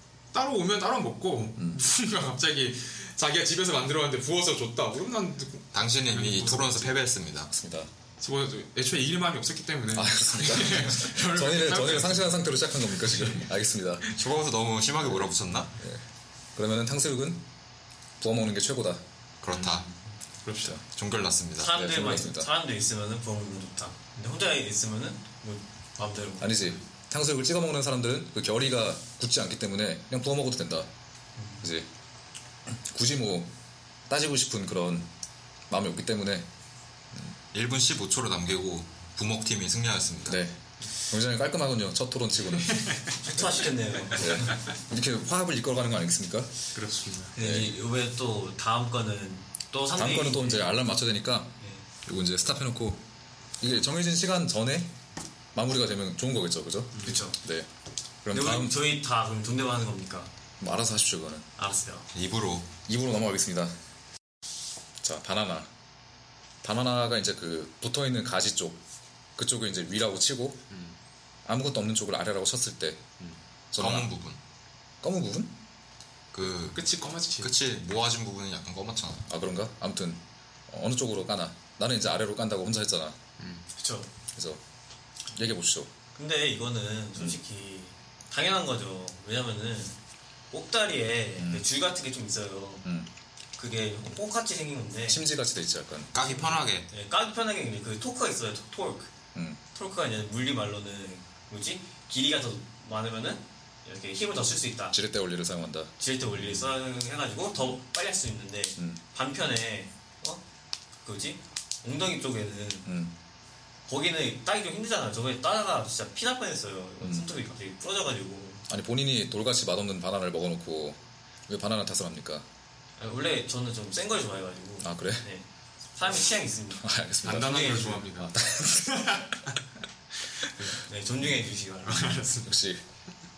따로 오면 따로 먹고 누군가 갑자기 자기가 집에서 만들어왔는데 부어서 줬다. 그럼 난 누- 당신이 이미 음. 이 무슨 토론에서 패배했습니다. 맞습니다 저거 애초에 이길 마음이 없었기 때문에. 아 그렇습니까 별로 전의를 생각- 전의를 상실한 상태로 시작한 겁니까 지금 알겠습니다 저거부터 너무 심하게 몰아붙였나? 그러면은 탕수육은 부어 먹는 게 최고다 그렇다. 그럽시다. 네, 종결났습니다. 사람들만 있, 그렇습니다. 사람들 있으면은 부엉이는 좋다. 근데 혼자 있으면은 뭐 마음대로. 아니지. 탕수육을 찍어 먹는 사람들은 그 결이가 굳지 않기 때문에 그냥 부어 먹어도 된다. 이제 굳이 뭐 따지고 싶은 그런 마음이 없기 때문에 1분 15초로 남기고 부먹팀이 승리하였습니다. 네. 굉장히 깔끔하군요. 첫 토론 치고는. 투하시켰네요. 네. 이렇게 화합을 이끌어가는 거 아니겠습니까? 그렇습니다. 근데 이제 이번에 또 다음 거는 또 다음 네. 상당히 거는 또 이제 알람 맞춰야 되니까 이거 이제 스탑 해놓고 이게 정해진 시간 전에 마무리가 되면 좋은 거겠죠, 그죠? 그렇죠. 네. 그럼 근데 다음 우리 저희 다 그럼 존댓말 하는 겁니까? 뭐 알아서 하십시오, 그거는. 알았어요. 입으로 2부로 넘어가겠습니다. 자, 바나나. 바나나가 이제 그 붙어 있는 가지 쪽, 그쪽을 이제 위라고 치고 음. 아무것도 없는 쪽을 아래라고 쳤을 때, 저는 검은 부분. 검은 부분? 그 끝이 검어지지. 끝이 모아진 부분은 약간 검었잖아. 아 그런가? 아무튼 어느 쪽으로 까나? 나는 이제 아래로 깐다고 혼자 했잖아. 그렇죠. 그래서 얘기해 보시죠. 근데 이거는 솔직히 당연한 거죠. 왜냐면은 꼭다리에 그줄 같은 게 좀 있어요. 음. 그게 똑같이 생긴 건데 심지 같이 돼 있지 약간. 까기 편하게 예, 까기 편하게 그냥 그 토크가 있어요. 토- 토크. 음. 토크가 이제 물리 말로는 뭐지? 길이가 더 많으면은 이렇게 힘을 더 쓸 수 있다. 지렛대 원리를 사용한다. 지렛대 원리를 사용해가지고 더 빨리 할 수 있는데 음. 반면에 어? 그지 엉덩이 쪽에는 음. 거기는 따기 좀 힘들잖아요. 저번에 따다가 진짜 피날 뻔했어요. 음. 손톱이 갑자기 부러져가지고 아니 본인이 돌같이 맛없는 바나나를 먹어놓고 왜 바나나 탓을 합니까? 아니, 원래 저는 좀 센 걸 좋아해가지고 아 그래? 네. 사람이 취향이 있습니다. 아, 알겠습니다. 단단한 걸 네. 좋아합니다. 네, 존중해 주시기 바랍니다. 역시